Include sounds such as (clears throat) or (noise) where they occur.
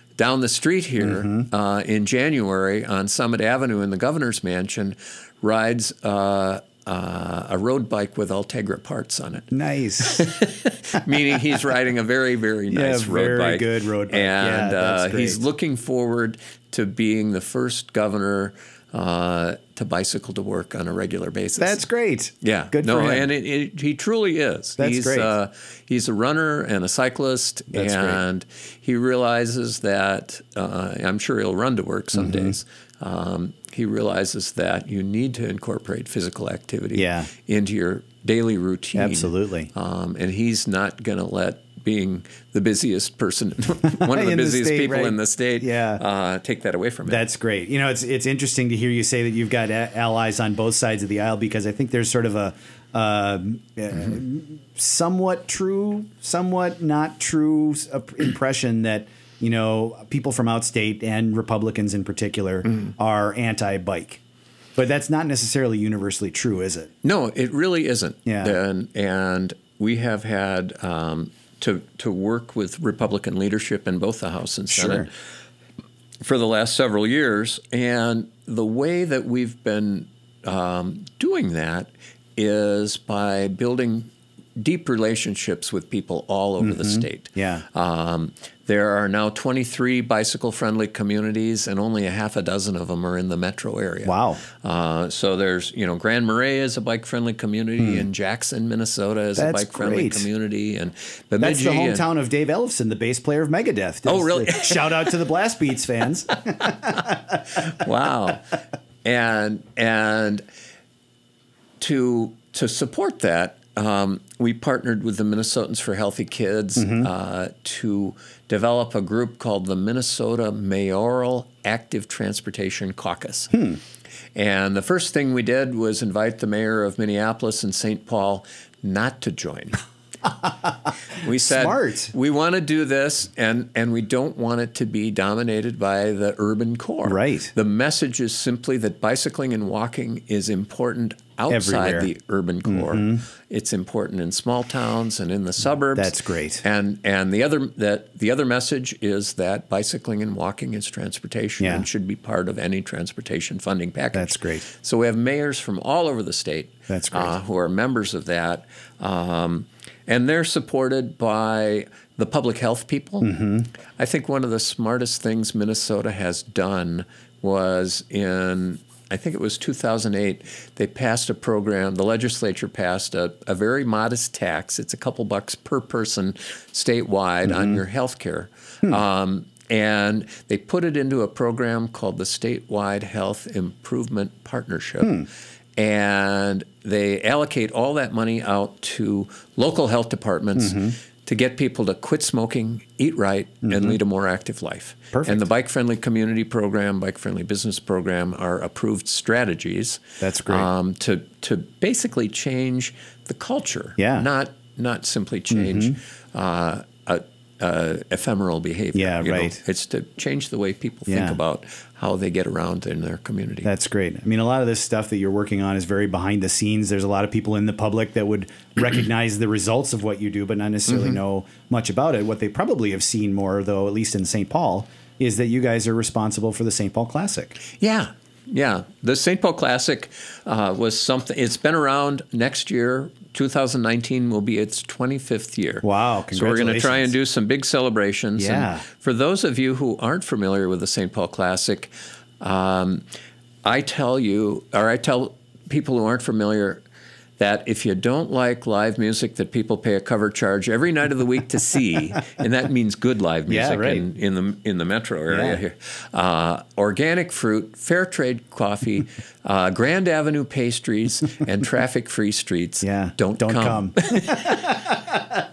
down the street here Mm-hmm. uh, in January on Summit Avenue in the governor's mansion rides uh, uh, a road bike with Altegra parts on it nice. meaning he's riding a very, (laughs) very nice road very bike. good road bike. Yeah, And that's uh, he's great. looking forward to being the first governor uh, to bicycle to work on a regular basis. That's great. yeah, Good no, for him. and it, it, he truly is. That's he's great. Uh, he's a runner and a cyclist, That's great. and he realizes that. Uh, I'm sure he'll run to work some Mm-hmm. days. Um, he realizes that you need to incorporate physical activity Yeah. into your daily routine. Absolutely. Um, and he's not going to let being the busiest person, (laughs) one (laughs) of In the the busiest state, people right. in the state, Yeah. uh, take that away from him. That's great. You know, it's it's interesting to hear you say that you've got a- allies on both sides of the aisle because I think there's sort of a um, uh, somewhat true, somewhat not true s- uh, impression that you Mm-hmm. know people from outstate and Republicans in particular are anti-bike. But that's not necessarily universally true, is it? No, it really isn't. Yeah. And, and we have had um, to, to work with Republican leadership in both the House and Senate for the last several years. And the way that we've been um, doing that is by building deep relationships with people all over the state. Mm-hmm. Yeah. Um, there are now 23 bicycle friendly communities, and only a half a dozen of them are in the metro area. Wow. Uh, so there's, you know, Grand Marais is a bike friendly community, and Jackson, Minnesota is Hmm. That's a bike friendly great. community, and That's Bemidji. the and- hometown of Dave Ellison, the bass player of Megadeth. Oh, really? Shout out to the Blast Beats (laughs) fans. wow and and to to support that um, we partnered with the minnesotans for healthy kids uh, to develop a group called the minnesota mayoral active transportation caucus and the first thing we did was invite the mayor of minneapolis and st paul not to join we said Smart. we want to do this and and we don't want it to be dominated by the urban core Right. the message is simply that bicycling and walking is important outside Everywhere. Mm-hmm. the urban core it's important in small towns and in the suburbs That's great. and and the other that the other message is that bicycling and walking is transportation Yeah. and should be part of any transportation funding package That's great. so we have mayors from all over the state That's great. uh, who are members of that. Um, and they're supported by the public health people. Mm-hmm. I think one of the smartest things Minnesota has done was in, I think it was 2008, they passed a program, the legislature passed a, a very modest tax. It's a couple bucks per person statewide on your health care. Um, and they put it into a program called the Statewide Health Improvement Partnership. And they allocate all that money out to local health departments to get people to quit smoking, eat right, and lead a more active life. Mm-hmm. Perfect. And the Bike Friendly Community Program, Bike Friendly Business Program are approved strategies. That's great. Um, to, to basically change the culture, Yeah. Mm-hmm. not, not simply change uh, a, a ephemeral behavior. Yeah, you know. right. It's to change the way people Yeah. think about how they get around in their community. That's great. I mean, a lot of this stuff that you're working on is very behind the scenes. There's a lot of people in the public that would (clears throat) recognize the results of what you do, but not necessarily Mm-hmm. know much about it. What they probably have seen more, though, at least in St. Paul, is that you guys are responsible for the St. Paul Classic. yeah, yeah. The St. Paul Classic uh, was something. It's been around. Next year, 2019 will be its 25th year. Wow, So we're going to try congratulations. and do some big celebrations. And Yeah. for those of you who aren't familiar with the St. Paul Classic, um, I tell you, or I tell people who aren't familiar. That if you don't like live music that people pay a cover charge every night of the week to (laughs) see, and that means good live Yeah, music right. in, in the in the metro area Yeah. here, uh, organic fruit, fair trade coffee, uh, Grand Avenue pastries, (laughs) and traffic free streets. Yeah. don't don't come come. (laughs)